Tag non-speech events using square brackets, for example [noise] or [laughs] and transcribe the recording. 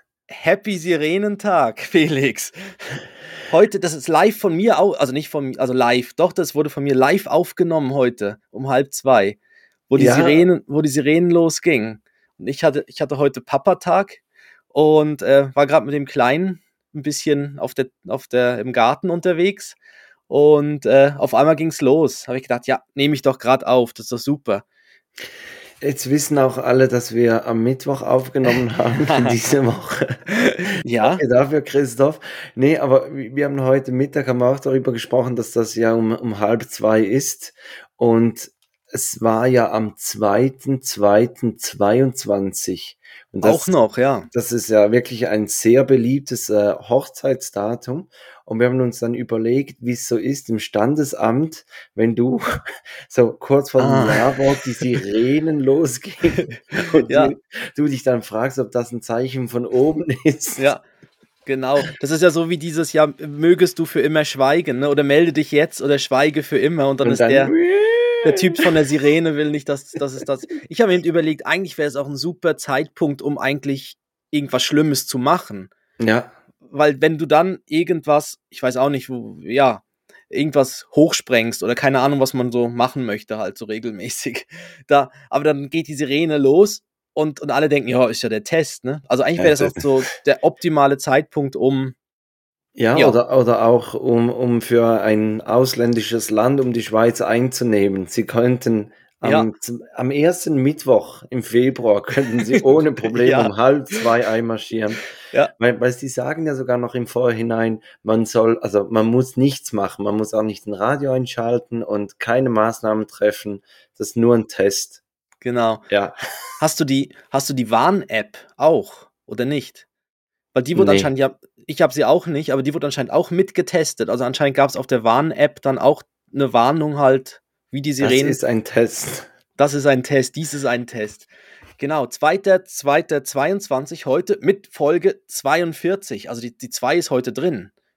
Happy Sirenentag, Felix. Heute, das ist live von mir, also nicht von mir, also live, doch, das wurde von mir live aufgenommen heute um halb zwei, wo die, ja. Sirenen, wo die Sirenen losgingen. Und ich hatte, ich hatte heute Papatag und äh, war gerade mit dem Kleinen ein bisschen auf der, auf der, im Garten unterwegs. Und äh, auf einmal ging es los. Habe ich gedacht, ja, nehme ich doch gerade auf, das ist doch super. Jetzt wissen auch alle, dass wir am Mittwoch aufgenommen [laughs] haben in dieser Woche. Ja. Danke dafür, Christoph. Nee, aber wir haben heute Mittag haben wir auch darüber gesprochen, dass das ja um, um halb zwei ist. Und es war ja am 2.2.22. Und das, auch noch, ja. Das ist ja wirklich ein sehr beliebtes äh, Hochzeitsdatum. Und wir haben uns dann überlegt, wie es so ist im Standesamt, wenn du [laughs] so kurz vor dem ah. Jahrwort die Sirenen [laughs] losgehen und ja. du, du dich dann fragst, ob das ein Zeichen von oben [laughs] ist. Ja. Genau, das ist ja so wie dieses Jahr, mögest du für immer schweigen, ne? oder melde dich jetzt oder schweige für immer und dann und ist dann der, der Typ von der Sirene will nicht, dass, dass es das. Ich habe mir überlegt, eigentlich wäre es auch ein super Zeitpunkt, um eigentlich irgendwas Schlimmes zu machen. Ja weil wenn du dann irgendwas, ich weiß auch nicht, wo, ja, irgendwas hochsprengst oder keine Ahnung, was man so machen möchte, halt so regelmäßig. [laughs] Da, aber dann geht die Sirene los und, und alle denken, ja, ist ja der Test, ne? Also eigentlich wäre das auch so der optimale Zeitpunkt, um. Ja, ja, Oder, oder auch um, um für ein ausländisches Land, um die Schweiz einzunehmen. Sie könnten am, ja. am ersten Mittwoch im Februar [laughs] könnten sie ohne Probleme ja. um halb zwei einmarschieren. Ja. Weil, weil sie sagen ja sogar noch im Vorhinein, man soll, also man muss nichts machen, man muss auch nicht ein Radio einschalten und keine Maßnahmen treffen. Das ist nur ein Test. Genau. Ja. Hast du die, hast du die Warn-App auch oder nicht? Weil die wurde nee. anscheinend ja, ich habe sie auch nicht, aber die wurde anscheinend auch mitgetestet. Also anscheinend gab es auf der Warn-App dann auch eine Warnung halt wie die Sirenen. Das ist ein Test. Das ist ein Test, dies ist ein Test. Genau, 2.2.22 heute mit Folge 42. Also die, die 2 ist heute drin.